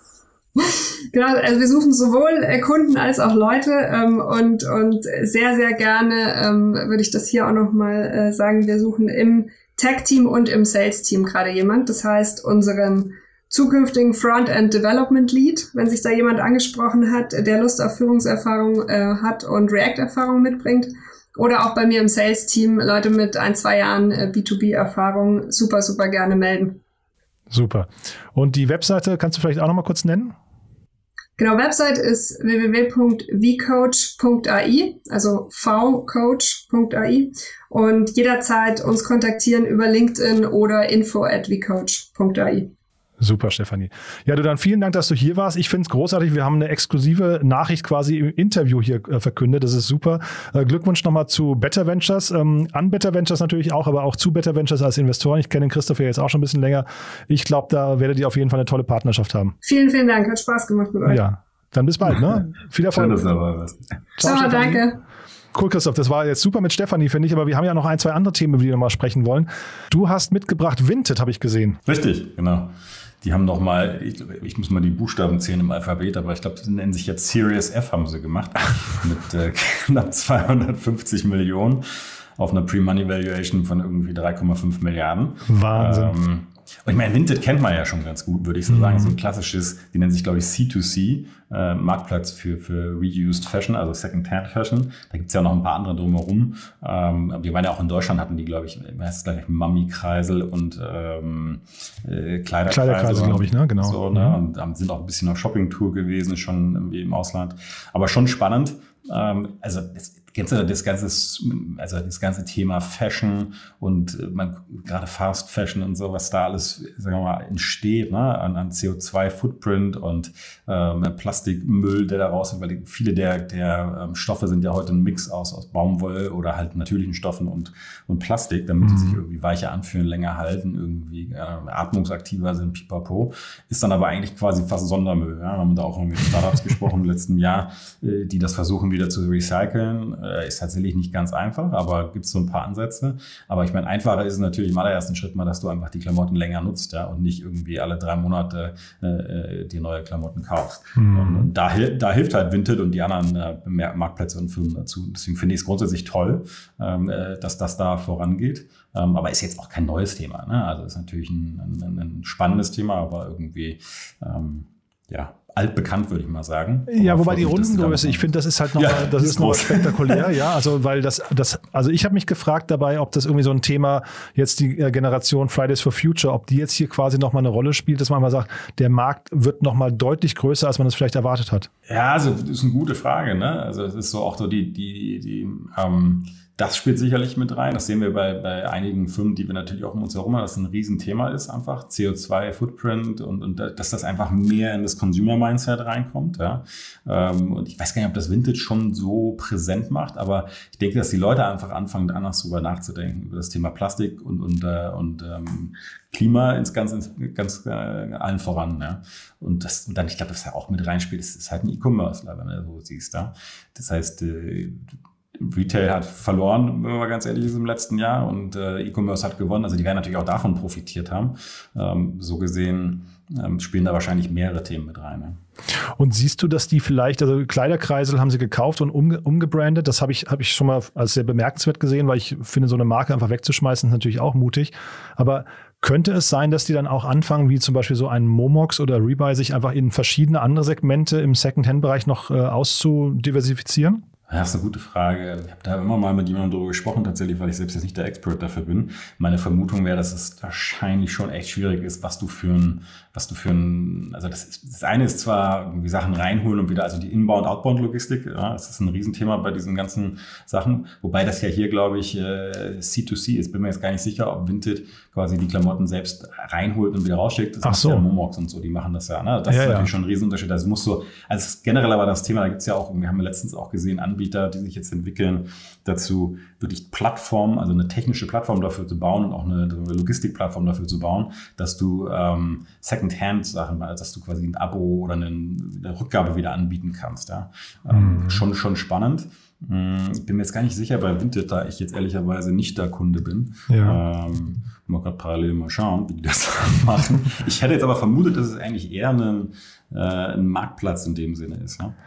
Genau, also wir suchen sowohl äh, Kunden als auch Leute ähm, und, und sehr, sehr gerne ähm, würde ich das hier auch nochmal äh, sagen, wir suchen im Tech-Team und im Sales-Team gerade jemand. Das heißt, unseren zukünftigen Frontend Development Lead, wenn sich da jemand angesprochen hat, der Lust auf Führungserfahrung äh, hat und React-Erfahrung mitbringt. Oder auch bei mir im Sales-Team Leute mit ein, zwei Jahren äh, B2B-Erfahrung super, super gerne melden. Super. Und die Webseite kannst du vielleicht auch noch mal kurz nennen? Genau, Website ist www.vcoach.ai, also vcoach.ai und jederzeit uns kontaktieren über LinkedIn oder info at vcoach.ai. Super, Stefanie. Ja, du dann vielen Dank, dass du hier warst. Ich finde es großartig. Wir haben eine exklusive Nachricht quasi im Interview hier äh, verkündet. Das ist super. Äh, Glückwunsch nochmal zu Better Ventures, ähm, an Better Ventures natürlich auch, aber auch zu Better Ventures als Investoren. Ich kenne den Christoph ja jetzt auch schon ein bisschen länger. Ich glaube, da werdet ihr auf jeden Fall eine tolle Partnerschaft haben. Vielen, vielen Dank. Hat Spaß gemacht mit euch. Ja, dann bis bald. Ne? Viel Erfolg. Schön, dass du dabei warst. Ciao, Ciao danke. Cool, Christoph, das war jetzt super mit Stefanie, finde ich, aber wir haben ja noch ein, zwei andere Themen, über die wir mal sprechen wollen. Du hast mitgebracht Vinted, habe ich gesehen. Richtig, genau. Die haben noch mal, ich, ich, muss mal die Buchstaben zählen im Alphabet, aber ich glaube, die nennen sich jetzt Series F, haben sie gemacht, mit äh, knapp 250 Millionen auf einer Pre-Money-Valuation von irgendwie 3,5 Milliarden. Wahnsinn. Ähm, und ich meine, Vinted kennt man ja schon ganz gut, würde ich so mhm. sagen. So ein klassisches, die nennen sich, glaube ich, C2C, äh, Marktplatz für, für Reused Fashion, also Second-Hand Fashion. Da gibt's ja noch ein paar andere drumherum. Ähm, aber die waren ja auch in Deutschland, hatten die, glaube ich, heißt gleich Mami-Kreisel und ähm, äh, Kleiderkreisel. Kleiderkreisel, glaube ich, ne? Genau. So, ne? Mhm. Und sind auch ein bisschen auf Shopping-Tour gewesen, schon im Ausland. Aber schon spannend. Ähm, also es, Kennst du das ganze, also das ganze Thema Fashion und äh, man, gerade Fast Fashion und so, was da alles, sagen wir mal, entsteht, ne? an, an CO2-Footprint und ähm, Plastikmüll, der da rauskommt, weil viele der, der ähm, Stoffe sind ja heute ein Mix aus, aus Baumwolle oder halt natürlichen Stoffen und, und Plastik, damit mhm. die sich irgendwie weicher anfühlen, länger halten, irgendwie äh, atmungsaktiver sind, pipapo. Ist dann aber eigentlich quasi fast Sondermüll. Ja? Wir haben da auch irgendwie mit Startups gesprochen im letzten Jahr, äh, die das versuchen, wieder zu recyceln, äh, ist tatsächlich nicht ganz einfach, aber gibt es so ein paar Ansätze. Aber ich meine, einfacher ist es natürlich im allerersten Schritt mal, dass du einfach die Klamotten länger nutzt ja, und nicht irgendwie alle drei Monate äh, äh die neue Klamotten kaufst. Mhm. Und, und da, da, hilft halt Vinted und die anderen äh, Marktplätze und Firmen dazu. Deswegen finde ich es grundsätzlich toll, ähm, äh, dass das da vorangeht. Ähm, aber ist jetzt auch kein neues Thema. Ne? Also ist natürlich ein, ein, ein spannendes Thema, aber irgendwie ähm, ja, altbekannt, würde ich mal sagen. Ja, wobei die Rundengröße, ich finde, das ist halt nochmal, ja, das ist, ist noch spektakulär, ja. Also, weil das, das, also ich habe mich gefragt dabei, ob das irgendwie so ein Thema jetzt die äh, Generation Fridays for Future, ob die jetzt hier quasi nochmal eine Rolle spielt, dass man mal sagt, der Markt wird nochmal deutlich größer, als man es vielleicht erwartet hat. Ja, also das ist eine gute Frage, ne? Also es ist so auch so die, die, die, ähm, das spielt sicherlich mit rein. Das sehen wir bei, bei einigen Firmen, die wir natürlich auch um uns herum haben, dass ein Riesenthema ist einfach. CO2-Footprint und, und dass das einfach mehr in das Consumer-Mindset reinkommt. Ja. Ähm, und ich weiß gar nicht, ob das Vintage schon so präsent macht, aber ich denke, dass die Leute einfach anfangen, anders darüber nachzudenken, über das Thema Plastik und, und, äh, und ähm, Klima ins ganz, ins, ganz äh, allen voran. Ja. Und, das, und dann, ich glaube, das ja auch mit reinspielt, das ist halt ein E-Commerce, wenn du so siehst. Ja. Das heißt, äh, Retail hat verloren, wenn man ganz ehrlich ist, im letzten Jahr und äh, E-Commerce hat gewonnen. Also die werden natürlich auch davon profitiert haben. Ähm, so gesehen ähm, spielen da wahrscheinlich mehrere Themen mit rein. Ne? Und siehst du, dass die vielleicht, also Kleiderkreisel haben sie gekauft und umge umgebrandet. Das habe ich, hab ich schon mal als sehr bemerkenswert gesehen, weil ich finde, so eine Marke einfach wegzuschmeißen ist natürlich auch mutig. Aber könnte es sein, dass die dann auch anfangen, wie zum Beispiel so ein Momox oder Rebuy, sich einfach in verschiedene andere Segmente im Second-Hand-Bereich noch äh, auszudiversifizieren? Das ist eine gute Frage. Ich habe da immer mal mit jemandem darüber gesprochen, tatsächlich, weil ich selbst jetzt nicht der Expert dafür bin. Meine Vermutung wäre, dass es wahrscheinlich schon echt schwierig ist, was du für ein, was du für ein, also das, ist, das eine ist zwar irgendwie Sachen reinholen und wieder, also die Inbound-Outbound-Logistik, ja, das ist ein Riesenthema bei diesen ganzen Sachen, wobei das ja hier, glaube ich, äh, C2C ist. Bin mir jetzt gar nicht sicher, ob Vinted quasi die Klamotten selbst reinholt und wieder rausschickt. Das Ach so. ja Momox und so, die machen das ja. Ne? Das ja, ist natürlich schon ein Riesenunterschied. Das muss so, also generell aber das Thema, da gibt es ja auch, wir haben ja letztens auch gesehen, Anbieter, die sich jetzt entwickeln, dazu wirklich Plattformen, also eine technische Plattform dafür zu bauen und auch eine, eine Logistikplattform dafür zu bauen, dass du ähm, Second-Hand-Sachen, dass du quasi ein Abo oder eine, eine Rückgabe wieder anbieten kannst. Ja? Ähm, mhm. schon, schon spannend. Hm, ich bin mir jetzt gar nicht sicher bei Vinted, da ich jetzt ehrlicherweise nicht der Kunde bin. Ja. Ähm, mal gerade parallel mal schauen, wie die das machen. Ich hätte jetzt aber vermutet, dass es eigentlich eher ein, äh, ein Marktplatz in dem Sinne ist. Ja,